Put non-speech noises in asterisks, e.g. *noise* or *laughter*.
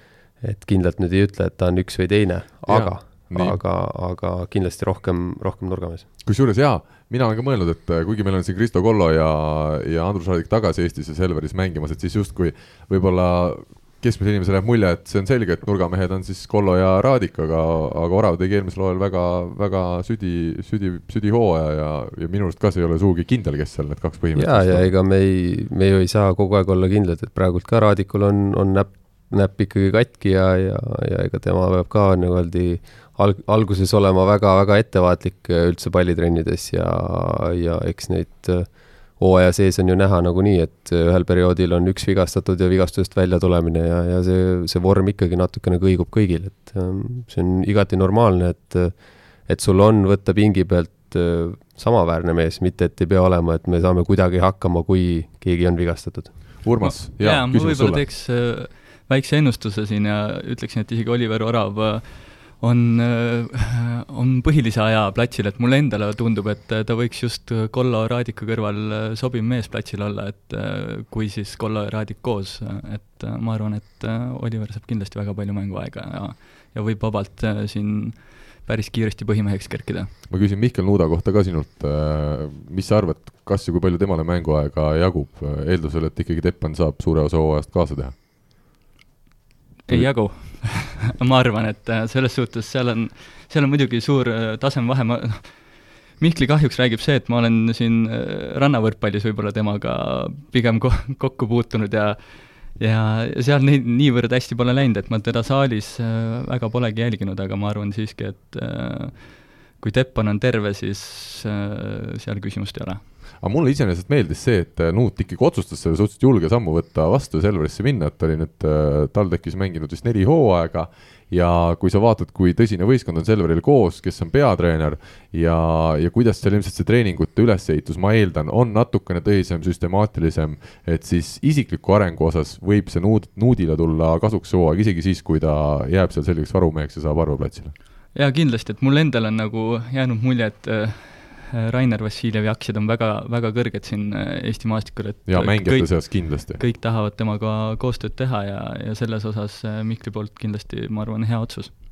et kindlalt nüüd ei ütle, et ta on üks või teine, aga, aga, aga kindlasti rohkem, rohkem nurgamees. kusjuures jaa, mina olen ka mõelnud, et kuigi meil on siin Kristo Kollo ja, ja Andrus Raadik tagasi Eestis ja Selveris mängimas, et siis justkui võib-olla keskmisele inimesele jääb mulje, et see on selge, et nurgamehed on siis Kollo ja Raadik, aga, aga Orav tegi eelmisel hooajal väga, väga südi, südi, südihooaja ja, ja minu arust ka see ei ole sugugi kindel, kes seal need kaks põhimõtteliselt ja, ja ega me ei, me ju ei saa kogu aeg olla kindlad, et praegult ka Raadikul on, on näpp, näpp ikkagi katki ja, ja, ja ega tema peab ka niimoodi alg-, alguses olema väga-väga ettevaatlik üldse pallitrennides ja, ja eks neid äh, hooaja sees on ju näha nagunii, et ühel perioodil on üks vigastatud ja vigastusest välja tulemine ja, ja see, see vorm ikkagi natukene kõigub kõigil, et ähm, see on igati normaalne, et et sul on võtta pingi pealt äh, samaväärne mees, mitte et ei pea olema, et me saame kuidagi hakkama, kui keegi on vigastatud. Urmas, jaa, ma võib-olla teeks äh, väikse ennustuse siin ja ütleksin, et isegi Oliver Orav äh, on, äh, on põhilise aja platsil, et mulle endale tundub, et ta võiks just Kollo Raadiku kõrval äh, sobiv mees platsil olla, et äh, kui siis Kollo ja Raadik koos, et ma arvan, et Oliver saab kindlasti väga palju mänguaega ja, ja võib vabalt siin päris kiiresti põhimeheks kerkida. ma küsin Mihkel Nuuda kohta ka sinult, mis sa arvad, kas ja kui palju temale mänguaega jagub, eeldusel, et ikkagi Teppan saab suure osa hooajast kaasa teha? ei jagu *laughs* ma arvan, et äh, selles suhtes seal on, seal on muidugi suur äh, tasemevahe, ma noh, Mihkli kahjuks räägib see, et ma olen siin äh, rannavõrkpallis võib-olla temaga pigem ko-, kokku puutunud ja ja seal nii, niivõrd hästi pole läinud, et ma teda saalis väga polegi jälginud, aga ma arvan siiski, et kui Teppan on terve, siis seal küsimust ei ole aga mulle iseenesest meeldis see, et äh, Nuut ikkagi otsustas selle suhteliselt julge sammu võtta vastu ja Selverisse minna, et ta oli nüüd äh, TalTechis mänginud vist neli hooaega ja kui sa vaatad, kui tõsine võistkond on Selveril koos, kes on peatreener ja, ja kuidas seal ilmselt see treeningute ülesehitus, ma eeldan, on natukene tõsisem, süstemaatilisem, et siis isikliku arengu osas võib see Nuud, Nuudile tulla kasuks see hooaeg, isegi siis, kui ta jääb seal selliseks varumeheks ja saab arvaplatsile. jaa, kindlasti, et mul endal on nagu jäänud mulje, et Rainer Vassiljevi aktsiad on väga, väga kõrged siin Eesti maastikul, et ja mängijate seas kindlasti. kõik tahavad temaga koostööd teha ja, ja selles osas Mihkli poolt kindlasti, ma arvan, hea otsus